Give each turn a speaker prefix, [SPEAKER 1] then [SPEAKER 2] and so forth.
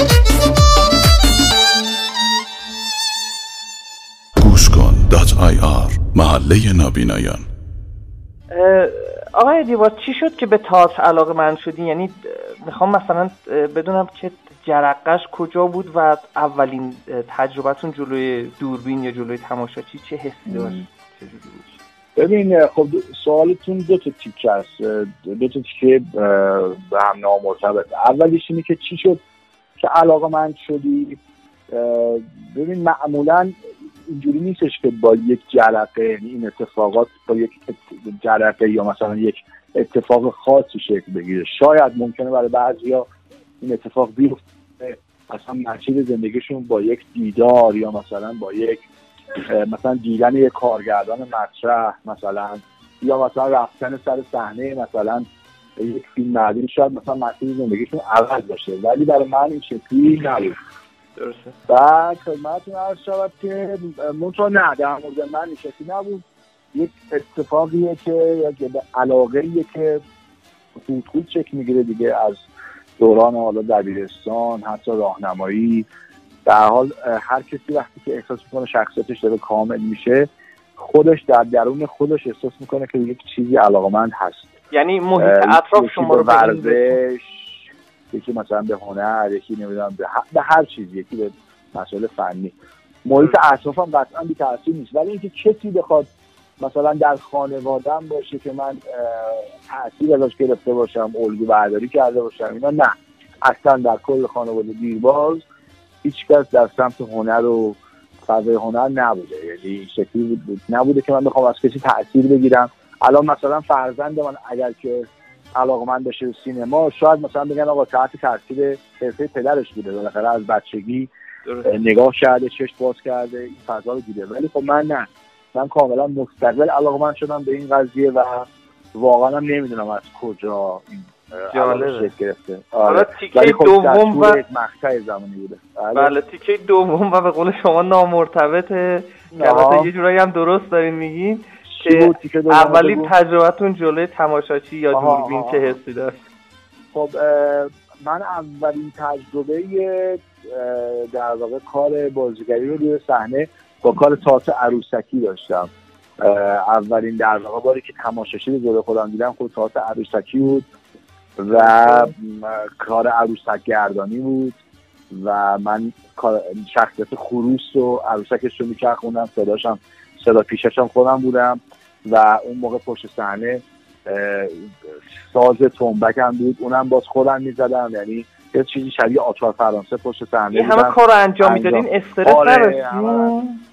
[SPEAKER 1] محله نابینایان.
[SPEAKER 2] آقای دیوار چی شد که به تئاتر علاقه من شدی یعنی می‌خوام مثلا بدونم که جرقش کجا بود و اولین تجربتون جلوی دوربین یا جلوی تماشاچی چه حسی داشت؟
[SPEAKER 3] ببین خب سوالتون دو تا تیکه است. دو تا تیکه به هم نامرتبط. اولیش اینه که چی شد که علاقه من شدی؟ ببین معمولا اینجوری نیستش که با یک جرقه یعنی این اتفاقات با یک جرقه یا مثلا یک اتفاق خاصی شکل بگیره. شاید ممکنه برای بعضیا این اتفاق بیفته. اصلا مسیر زندگیشون با یک دیدار یا مثلا با یک مثلا دیدن یک کارگردان مطرح مثلا یا مثلا رفتن سر صحنه مثلا یک فیلم مردین شاید مثلا مسیر زندگیشون عوض باشه. ولی برای من این شکلی نبود.
[SPEAKER 2] درسته.
[SPEAKER 3] بعد خدمتتون عرض شود که منتها نه در مورد من شکلی نبود. یک اتفاقیه که یک علاقه که خود خود شکل می‌گیره دیگه از دوران حالا دبیرستان حتی راهنمایی. در حال هر کسی وقتی که احساس می‌کنه شخصیتش داره کامل میشه خودش در درون خودش احساس می‌کنه که یک چیزی علاقمند هست.
[SPEAKER 2] یعنی محیط اطراف شما رو
[SPEAKER 3] ورزش. یکی مثلا به هنر یکی نمی‌دونم به, به هر چیزی یکی به مسائل فنی. محیط اطرافم قطعا بی تاثیر نیست. ولی اینکه کسی بخواد مثلا در خانوادم باشه که من تاثیر ازش گرفته باشم الگو برداری کرده باشم اینا نه. اصلا در کل خانواده دیرباز هیچ کس در سمت هنر و فضای هنر نبوده. یعنی این شکلی بود- بود نبوده که من بخوام از کسی تاثیر بگیرم. الان مثلا فرزند من اگر که علاقه من بشه به سینما شاید مثلا بگن آقا تحت تاثیر حرفه پدرش بوده بالاخره از بچگی نگاه کرده چشم باز کرده این فضا رو دیده. ولی خب من نه. من کاملا مستقل علاقه من شدم به این قضیه و واقعا هم نمی‌دونم از کجا این
[SPEAKER 2] جالبه.
[SPEAKER 3] گرفته.
[SPEAKER 2] حالا
[SPEAKER 3] آره.
[SPEAKER 2] تیکه
[SPEAKER 3] ولی خب
[SPEAKER 2] دوم و-
[SPEAKER 3] مقطع زمانی بوده.
[SPEAKER 2] بله. تیکه دوم و به قول شما نامرتبطه. البته یه جورایی هم درست دارین میگین. که اولین؟ تجربتون جلوی تماشاچی یا دوربین چه. حسی داشت
[SPEAKER 3] خب من اولین تجربه در واقع کار بازیگری رو روی صحنه با کار تئاتر عروسکی داشتم اولین در واقع باری که تماشاشی رو جلوی خودم دیدم خود تئاتر عروسکی بود و کار عروسک گردانی بود و من شخصیت خروس و عروسکش رو میچرخوندم صداشم صدا پیششم خودم بودم و اون موقع پشت صحنه ساز تنبک هم بود. اونم باز خودم می‌زدم. یعنی یه چیزی شبیه آچار فرانسه پشت صحنه
[SPEAKER 2] این همه. کار انجام می‌دادین؟ استرس
[SPEAKER 3] آره،